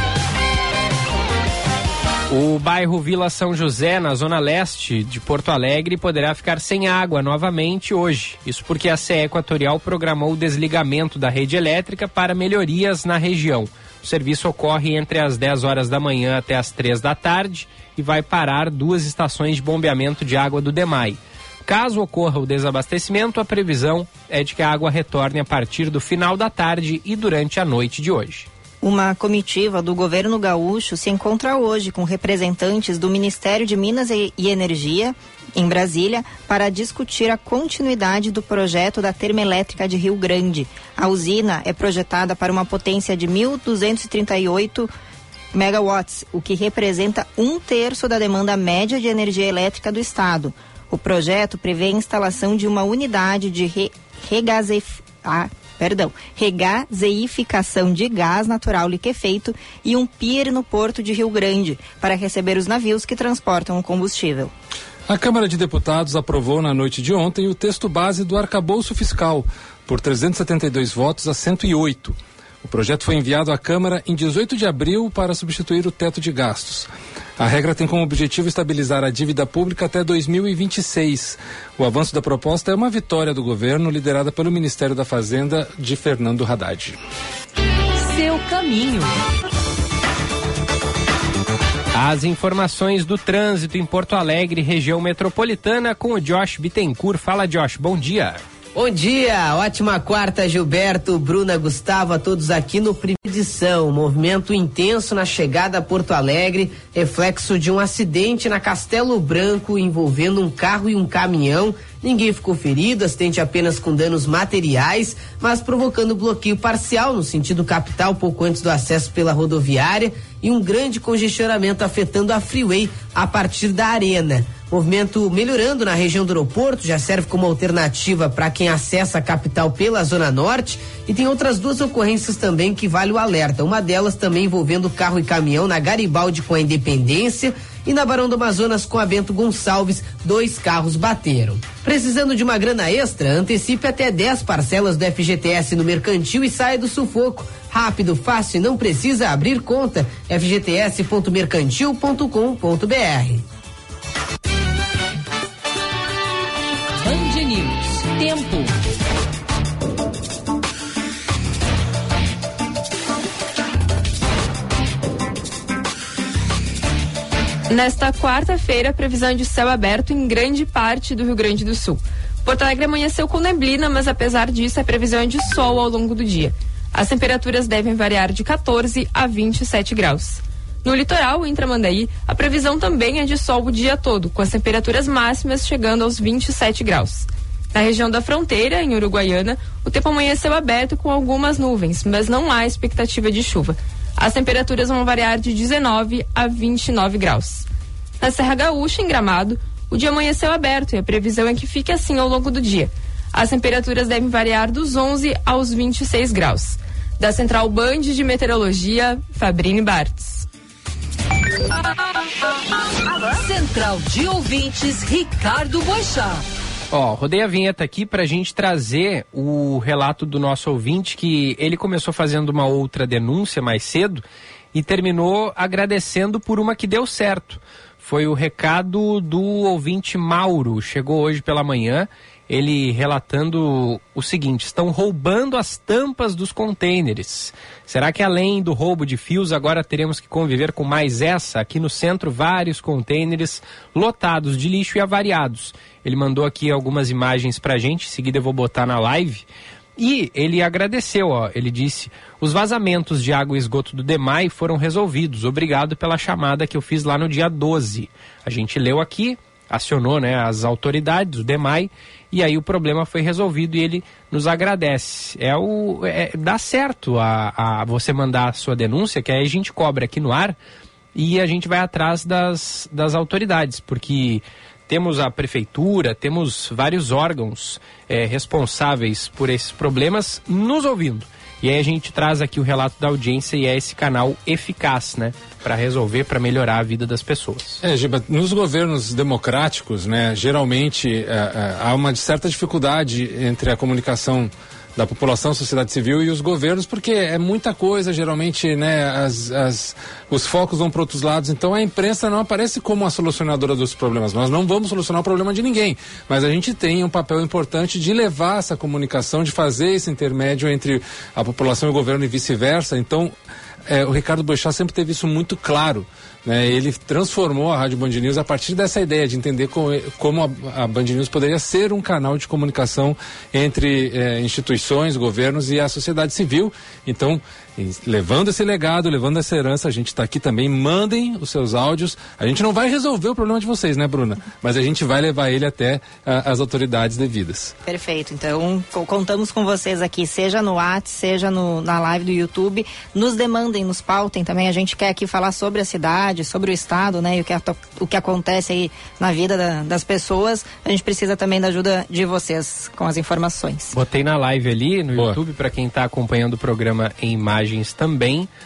O bairro Vila São José, na zona leste de Porto Alegre, poderá ficar sem água novamente hoje. Isso porque a CE Equatorial programou o desligamento da rede elétrica para melhorias na região. O serviço ocorre entre as 10 horas da manhã até as 3 da tarde e vai parar duas estações de bombeamento de água do DEMAI. Caso ocorra o desabastecimento, a previsão é de que a água retorne a partir do final da tarde e durante a noite de hoje. Uma comitiva do governo gaúcho se encontra hoje com representantes do Ministério de Minas e Energia, em Brasília, para discutir a continuidade do projeto da termoelétrica de Rio Grande. A usina é projetada para uma potência de 1.238 megawatts, o que representa um terço da demanda média de energia elétrica do estado. O projeto prevê a instalação de uma unidade de re, ah, perdão, regaseificação de gás natural liquefeito e um pier no porto de Rio Grande para receber os navios que transportam o combustível. A Câmara de Deputados aprovou na noite de ontem o texto base do arcabouço fiscal, por 372 votos a 108. O projeto foi enviado à Câmara em 18 de abril para substituir o teto de gastos. A regra tem como objetivo estabilizar a dívida pública até 2026. O avanço da proposta é uma vitória do governo, liderada pelo Ministério da Fazenda de Fernando Haddad. Seu caminho. As informações do trânsito em Porto Alegre, região metropolitana, com o Josh Bittencourt. Fala, Josh, bom dia. Bom dia, ótima quarta, Gilberto, Bruna, Gustavo, a todos aqui no primeira edição. Movimento intenso na chegada a Porto Alegre, reflexo de um acidente na Castelo Branco envolvendo um carro e um caminhão. Ninguém ficou ferido, acidente apenas com danos materiais, mas provocando bloqueio parcial no sentido capital pouco antes do acesso pela rodoviária e um grande congestionamento afetando a freeway a partir da arena. Movimento melhorando na região do aeroporto, já serve como alternativa para quem acessa a capital pela Zona Norte. E tem outras duas ocorrências também que vale o alerta. Uma delas também envolvendo carro e caminhão na Garibaldi com a Independência e na Barão do Amazonas com a Bento Gonçalves, dois carros bateram. Precisando de uma grana extra, antecipe até 10 parcelas do FGTS no mercantil e saia do sufoco. Rápido, fácil e não precisa abrir conta. fgts.mercantil.com.br Tempo. Nesta quarta-feira, previsão de céu aberto em grande parte do Rio Grande do Sul. Porto Alegre amanheceu com neblina, mas apesar disso, a previsão é de sol ao longo do dia. As temperaturas devem variar de 14 a 27 graus. No litoral, em Tramandaí, a previsão também é de sol o dia todo, com as temperaturas máximas chegando aos 27 graus. Na região da fronteira, em Uruguaiana, o tempo amanheceu aberto com algumas nuvens, mas não há expectativa de chuva. As temperaturas vão variar de 19 a 29 graus. Na Serra Gaúcha, em Gramado, o dia amanheceu aberto e a previsão é que fique assim ao longo do dia. As temperaturas devem variar dos 11 aos 26 graus. Da Central Band de Meteorologia, Fabrini Bartz. Central de Ouvintes, Ricardo Boixá. Ó, rodei a vinheta aqui pra gente trazer o relato do nosso ouvinte que ele começou fazendo uma outra denúncia mais cedo e terminou agradecendo por uma que deu certo. Foi o recado do ouvinte Mauro, chegou hoje pela manhã, ele relatando o seguinte: estão roubando as tampas dos contêineres. Será que além do roubo de fios, agora teremos que conviver com mais essa? Aqui no centro, vários contêineres lotados de lixo e avariados. Ele mandou aqui algumas imagens pra gente, em seguida eu vou botar na live. E ele agradeceu, ó, ele disse: os vazamentos de água e esgoto do DEMAI foram resolvidos. Obrigado pela chamada que eu fiz lá no dia 12. A gente leu aqui, acionou né, as autoridades, o DEMAI, e aí o problema foi resolvido e ele nos agradece. É o. É, dá certo a, a você mandar a sua denúncia, que aí a gente cobra aqui no ar e a gente vai atrás das, das autoridades, porque temos a prefeitura, temos vários órgãos é, responsáveis por esses problemas nos ouvindo. E aí a gente traz aqui o relato da audiência e é esse canal eficaz, né? Para resolver, para melhorar a vida das pessoas. É, Giba, nos governos democráticos, né, geralmente é, é, há uma certa dificuldade entre a comunicação da população, sociedade civil e os governos, porque é muita coisa, geralmente, né, as, as, os focos vão para outros lados, então a imprensa não aparece como a solucionadora dos problemas. Nós não vamos solucionar o problema de ninguém, mas a gente tem um papel importante de levar essa comunicação, de fazer esse intermédio entre a população e o governo e vice-versa. Então, é, o Ricardo Boechat sempre teve isso muito claro. Né? Ele transformou a Rádio Band News a partir dessa ideia de entender como, como a, a Band News poderia ser um canal de comunicação entre é, instituições, governos e a sociedade civil. Então, E levando esse legado, levando essa herança, a gente está aqui também. Mandem os seus áudios. A gente não vai resolver o problema de vocês, né, Bruna? Mas a gente vai levar ele até ah, as autoridades devidas. Perfeito. Então, co- contamos com vocês aqui, seja no WhatsApp, seja no- na live do YouTube. Nos demandem, nos pautem também. A gente quer aqui falar sobre a cidade, sobre o estado, né? E o que, ato- o que acontece aí na vida da- das pessoas. A gente precisa também da ajuda de vocês com as informações. Botei na live ali no YouTube para quem está acompanhando o programa em também